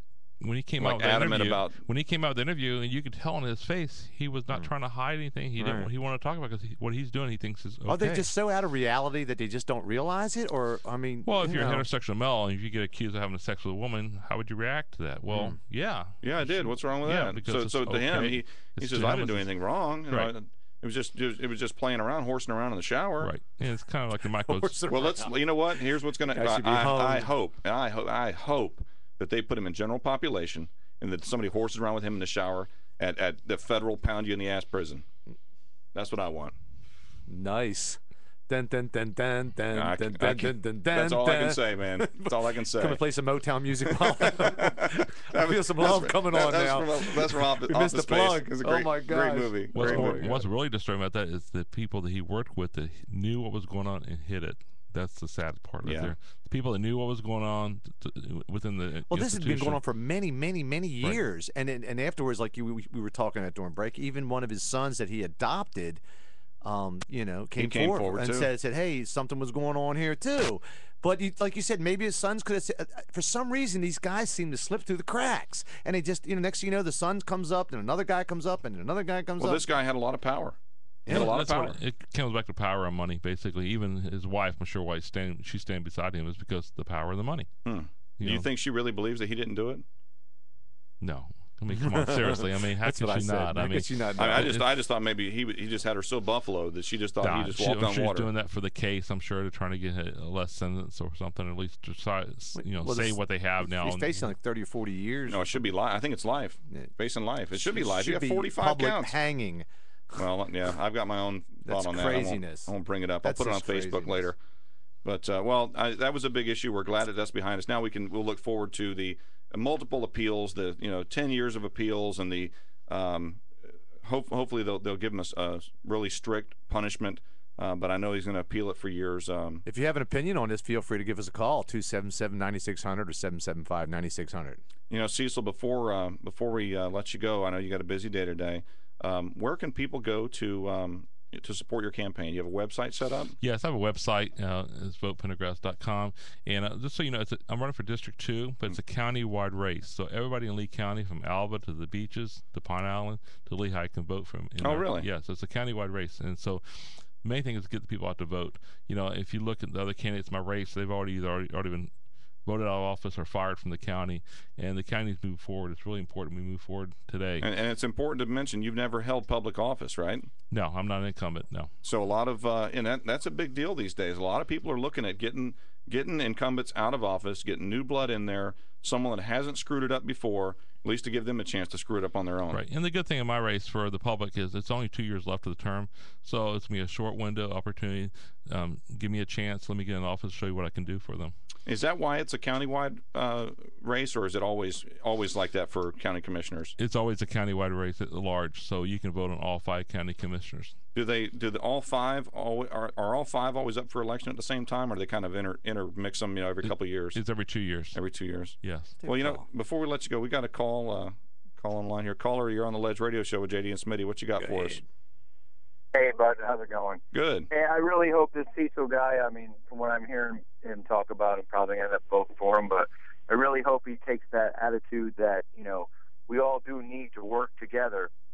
when he came Like out with that adamant interview- about- when he came out with the interview, and you could tell on his face he was Mm. not trying to hide anything. He didn't. Right. He wanted to talk about because he, what he's doing, he thinks is okay. Are Oh, they just so out of reality that they just don't realize it? Or I mean, well, if you you're know, an heterosexual male and if you get accused of having sex with a woman, how would you react to that? Well, Mm. yeah, Yeah, I did. What's wrong with Yeah, that? because so, it's so to him, okay. he, he It's says, to "I him, didn't do it's- anything wrong. You know, Right. I- it was just it was just playing around, horsing around in the shower." right. And it's kind of like the horse Michael's. Well, let's. You know what? Here's what's going to. Guy I, should be I, I hung. hope. and I hope. I hope that they put him in general population, and that somebody horses around with him in the shower at, at the federal pound you in the ass prison. That's what I want. nice. Dun, dun, dun, dun, dun, I dun, can- I dun, can- dun, dun, That's dun, all I can dun. say, man. That's all I can say. Come and play some Motown music. While I That was- feel some that's love fr- coming that- on that's now. From, that's from Office, We missed the Office Space. plug. It's a Oh great, my Great gosh. movie. What's, great more, movie. what's really disturbing about that is the people that he worked with that he knew what was going on and hid it. That's the sad part right Yeah. there. The people that knew what was going on t- t- within the Well, this has been going institution. on for many, many, many years, and and, and afterwards, like you, we, we were talking at during break, even one of his sons that he adopted, um, you know, came, came forward, and too. said said, hey, something was going on here too. But you, like you said, maybe his sons could have. Said, for some reason, these guys seem to slip through the cracks, and they just, you know, next thing you know, the son comes up, and another guy comes up, and another guy comes Well, up. this guy had a lot of power. He had a lot of That's power. what- it comes back to power and money, basically. Even his wife, I'm sure why he's standing, she's standing beside him is because of the power of the money. Hmm. You Do you know? think she really believes that he didn't do it? No. I mean, come on, seriously. I mean, how That's can what I she said. not? I How mean, could she not know? I, mean, I just, I just thought maybe he w- he just had her so buffaloed that she just thought nah, he just she- walked I'm on sure he's water. doing that for the case. I'm sure to trying to get a less sentence or something, or at least to si- s- you know, Well, say this- what they have now. He's and- facing like thirty or forty years. No, it should be life. I think it's life. Yeah. Facing life. It should be life. Should you got be 45 public counts. hanging. well, yeah, I've got my own That's thought on that. I won't- craziness. I won't, bring it up. I'll That's put it on just Facebook craziness. later. But uh, well, I, that was a big issue. We're glad that that's behind us. Now we can we'll look forward to the multiple appeals, the you know 10 years of appeals, and the um, hope, hopefully they'll they'll give him a, s- a really strict punishment. Uh, but I know he's going to appeal it for years. Um, If you have an opinion on this, feel free to give us a call 277 9600 or 775 9600. You know, Cecil, before uh, before we uh, let you go, I know you got a busy day today. Um, where can people go to um, to support your campaign? You have a website set up. Yes, I have a website. Uh, it's votepentagrass.com. And uh, just so you know, it's a, I'm running for District 2, but it's a Mm. county-wide race. So everybody in Lee County, from Alba to the beaches to Pine Island to Lehigh, can vote from. in Oh, our- really? Yeah, so it's a county-wide race. And so main thing is get the people out to vote. You know, if you look at the other candidates in my race, they've already either already, already been voted out of office or fired from the county. And the county's moved forward. It's really important we move forward today. And, and it's important to mention you've never held public office, right? No, I'm not an incumbent. No. So a lot of uh, and that, that's a big deal these days. A lot of people are looking at getting getting incumbents out of office, getting new blood in there, someone that hasn't screwed it up before, at least to give them a chance to screw it up on their own. Right. And the good thing in my race for the public is it's only two years left of the term. So it's going to be a short window opportunity. Um, give me a chance. Let me get in office, show you what I can do for them. Is that why it's a countywide uh, race, or is it always always like that for county commissioners? It's always a countywide race at large. So you can vote on all five county commissioners. Do they do the all five always, are, are all five always up for election at the same time, or do they kind of inter, intermix them? You know, every couple of years, It's every two years. every two years. Yes. Well, you know, before we let you go, we got a call uh, call online here. Caller, you're on the Ledge Radio Show with JD and Smitty. What you got for us? Hey, bud, how's it going? Good. Hey, I really hope this Cecil guy, I mean, from what I'm hearing him talk about, I'm probably going to end up voting for him, but I really hope he takes that attitude that, you know, we all do need to work together